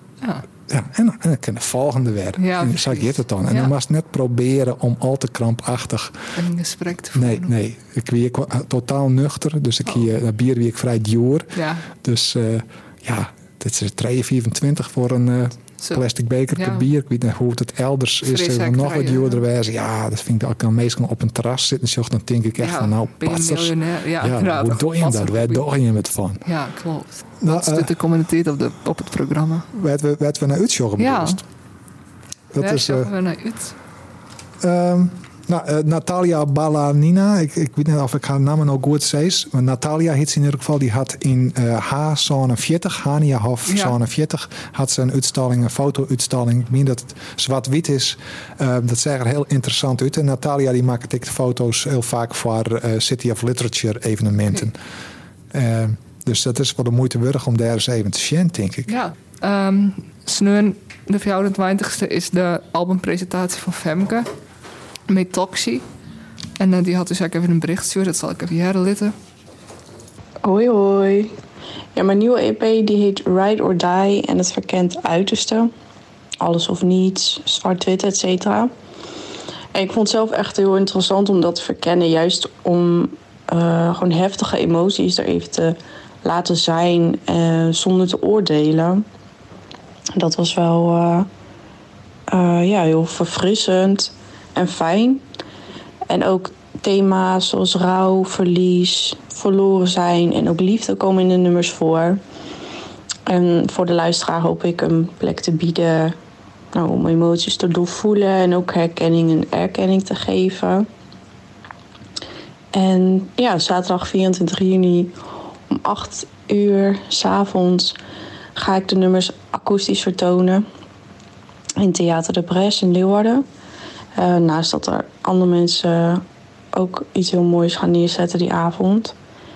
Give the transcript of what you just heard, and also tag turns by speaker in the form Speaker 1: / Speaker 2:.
Speaker 1: Ja.
Speaker 2: Ja, en, dan- en dan kan de volgende weer.
Speaker 1: Ja,
Speaker 2: en dan
Speaker 1: precies.
Speaker 2: zag je het dan. En
Speaker 1: Ja.
Speaker 2: dan was het net proberen om al te krampachtig.
Speaker 1: En een gesprek te voeren.
Speaker 2: Nee, nee. Ik, wie- ik was totaal nuchter. Dus ik hier, dat bier wie ik vrij duur.
Speaker 1: Ja.
Speaker 2: Dus eh, ja, dit is 3,24 voor een eh,
Speaker 1: Zo.
Speaker 2: plastic beker
Speaker 1: Ja.
Speaker 2: bier. Ik weet niet hoe het elders is.
Speaker 1: Fris
Speaker 2: eh,
Speaker 1: hectare,
Speaker 2: nog wat
Speaker 1: ja.
Speaker 2: duurder wijzen. Ja, dat vind ik ook dan meestal op een terras zitten. zocht, Dan denk ik echt
Speaker 1: Ja,
Speaker 2: van nou,
Speaker 1: ben je
Speaker 2: patsers.
Speaker 1: miljonair? Ja, inderdaad.
Speaker 2: hoe doe je dat? Waar
Speaker 1: Patserhobby.
Speaker 2: doe je het van?
Speaker 1: Ja, klopt.
Speaker 2: Nou,
Speaker 1: Dat
Speaker 2: eh,
Speaker 1: zit de commentator op, de, op het programma.
Speaker 2: werd we, werd we naar Utsjoggen
Speaker 1: Ja.
Speaker 2: bedoeld. Dat
Speaker 1: Daar
Speaker 2: is, eh,
Speaker 1: zoeken we naar uit.
Speaker 2: ehm, nou, eh, Natalia Balanina, ik, ik weet niet of ik haar naam nou goed zees. Maar Natalia heet ze in ieder geval, die had in eh H47, Haniahof
Speaker 1: Ja.
Speaker 2: 47, had ze een uitstalling, een foto-uitstalling. Ik meen dat het zwart-wit is. Eh, dat zag er heel interessant uit. En Natalia die maakt ik de foto's heel vaak voor eh, City of Literature evenementen. Eh, dus dat is wel de moeite waard om daar eens even te zien, denk ik.
Speaker 1: Ja. Ehm Sneun, de 24 e is de albumpresentatie van Femke. Met Toxie. En eh, die had dus ook even een bericht gestuurd. Dat zal ik even herlitten.
Speaker 3: Hoi hoi. Ja, mijn nieuwe EP die heet Ride or Die en het verkent uiterste. Alles of niets, zwart-wit, et cetera. En ik vond het zelf echt heel interessant om dat te verkennen. Juist om eh, gewoon heftige emoties er even te laten zijn eh, zonder te oordelen. Dat was wel eh, eh, ja, heel verfrissend en fijn. En ook thema's zoals rouw, verlies, verloren zijn en ook liefde komen in de nummers voor. En voor de luisteraar hoop ik een plek te bieden nou, om emoties te doorvoelen en ook herkenning en erkenning te geven. En ja, zaterdag 24 juni om 8 uur s'avonds ga ik de nummers akoestisch vertonen in Theater de Bres in Leeuwarden. Eh, naast dat er andere mensen ook iets heel moois gaan neerzetten die avond.